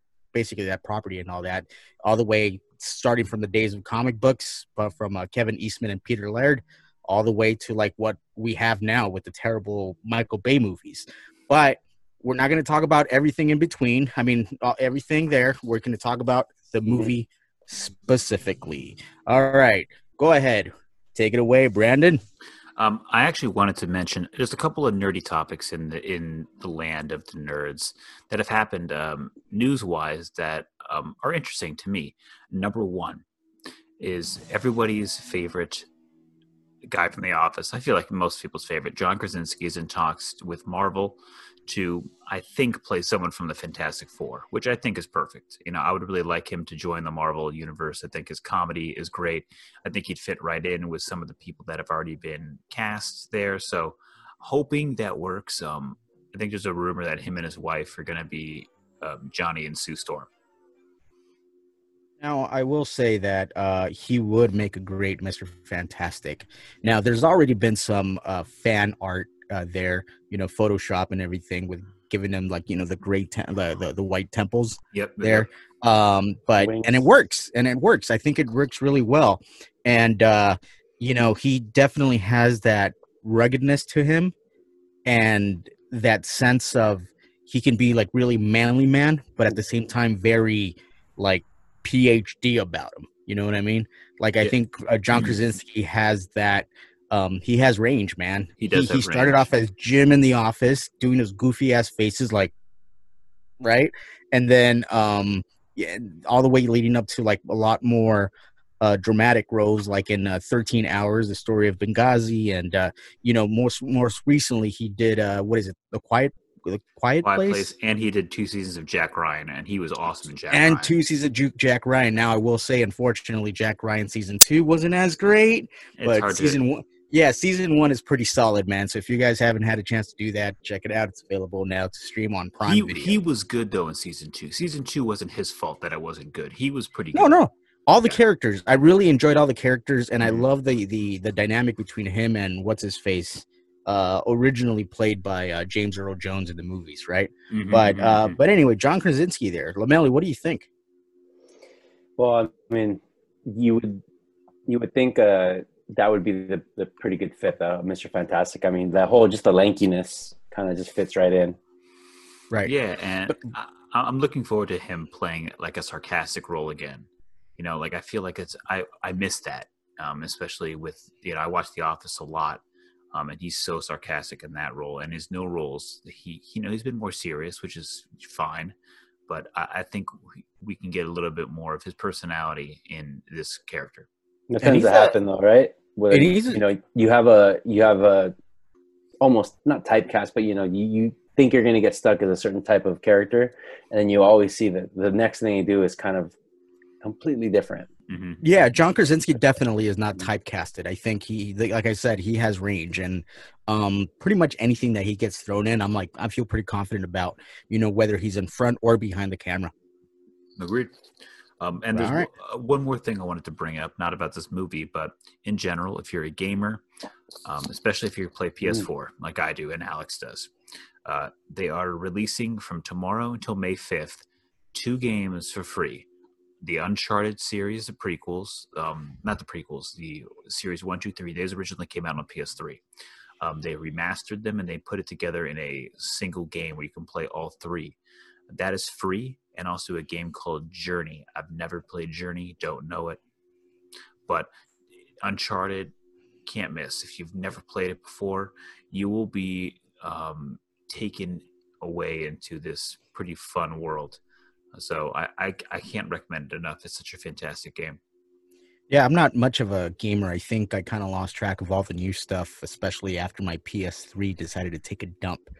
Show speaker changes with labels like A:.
A: basically that property and all that, all the way starting from the days of comic books, but from uh, Kevin Eastman and Peter Laird, all the way to like what we have now with the terrible Michael Bay movies. But we're not going to talk about everything in between. I mean, uh, everything there. We're going to talk about the movie specifically. All right, go ahead, take it away, Brandon.
B: Um, I actually wanted to mention just a couple of nerdy topics in the in the land of the nerds that have happened um, news wise that um, are interesting to me. Number one is everybody's favorite guy from The Office. I feel like most people's favorite. John Krasinski is in talks with Marvel to, I think, play someone from the Fantastic Four, which I think is perfect. You know, I would really like him to join the Marvel universe. I think his comedy is great. I think he'd fit right in with some of the people that have already been cast there. So, hoping that works. Um, I think there's a rumor that him and his wife are going to be um, Johnny and Sue Storm.
A: Now, I will say that uh, he would make a great Mr. Fantastic. Now, there's already been some uh, fan art uh, there, you know, Photoshop and everything with giving them like, you know, the great, te- the, the, the white temples
B: Yep,
A: there. Um, but,
C: Wings.
A: and it works and it works. I think it works really well. And, uh, you know, he definitely has that ruggedness to him and that sense of he can be like really manly man, but at the same time, very like PhD about him. You know what I mean? Like I
B: Yeah.
A: think uh, John
B: Mhm.
A: Krasinski has that. Um, he has range, man.
B: He does
A: He,
B: have
A: started
B: range.
A: off as Jim in the office, doing those goofy ass faces, like right, and then um, yeah, all the way leading up to like a lot more uh, dramatic roles, like in uh, Thirteen Hours, the story of Benghazi, and uh, you know, most most recently he did uh, what is it, the Quiet the Quiet,
B: Quiet
A: Place,
B: Place. and he did two seasons of Jack Ryan, and he was awesome in Jack
A: and
B: Ryan.
A: two seasons of Juke Jack Ryan. Now I will say, unfortunately, Jack Ryan season two wasn't as great,
B: It's
A: but season
B: to,
A: one, yeah, season one is pretty solid, man. So if you guys haven't had a chance to do that, check it out. It's available now to stream on Prime
B: he,
A: Video.
B: he was good though in season two. Season two wasn't his fault that it wasn't good. He was pretty good.
A: no, no, all the
B: Yeah.
A: characters. I really enjoyed all the characters, and I
B: Mhm.
A: love the the the dynamic between him and what's his face. Uh, originally played by uh, James Earl Jones in the movies, right?
B: Mhm,
A: But
B: mhm,
A: uh,
B: mhm.
A: but anyway, John Krasinski there. Lamelli, what do you think?
C: Well, I mean, you would you would think uh, that would be the, the pretty good fit, though, Mr. Fantastic. I mean, that whole just the lankiness kind of just fits right in.
A: Right.
B: Yeah, and I, I'm looking forward to him playing like a sarcastic role again. You know, like I feel like it's I I miss that, um, especially with you know I watch The Office a lot, um, and he's so sarcastic in that role. And his no roles, he you know he's been more serious, which is fine, but I, I think we, we can get a little bit more of his personality in this character.
C: That tends
A: he's
C: to
A: a-
C: happen though, right? Where
A: and
C: you know you have a you have a almost not typecast, but you know you, you think you're going to get stuck as a certain type of character, and then you always see that the next thing you do is kind of completely different.
B: Hmm
A: Yeah, John Krasinski definitely is not typecasted. I think he, like I said, he has range, and um, pretty much anything that he gets thrown in, I'm like, I feel pretty confident about. You know, whether he's in front or behind the camera.
B: Agreed. Um, and there's
A: right.
B: uh, one more thing I wanted to bring up, not about this movie, but in general, if you're a gamer, um, especially if you play PS4 like I do and Alex does, uh, they are releasing from tomorrow until May 5th two games for free. The Uncharted series, the prequels, um, not the prequels, the series one, two, three. Those originally came out on PS3. Um, they remastered them and they put it together in a single game where you can play all three. That is free, and also a game called Journey. I've never played Journey, don't know it, but Uncharted can't miss. If you've never played it before, you will be um, taken away into this pretty fun world. So I, I I can't recommend it enough. It's such a fantastic game.
A: Yeah, I'm not much of a gamer. I think I kind of lost track of all the new stuff, especially after my PS3 decided to take a dump.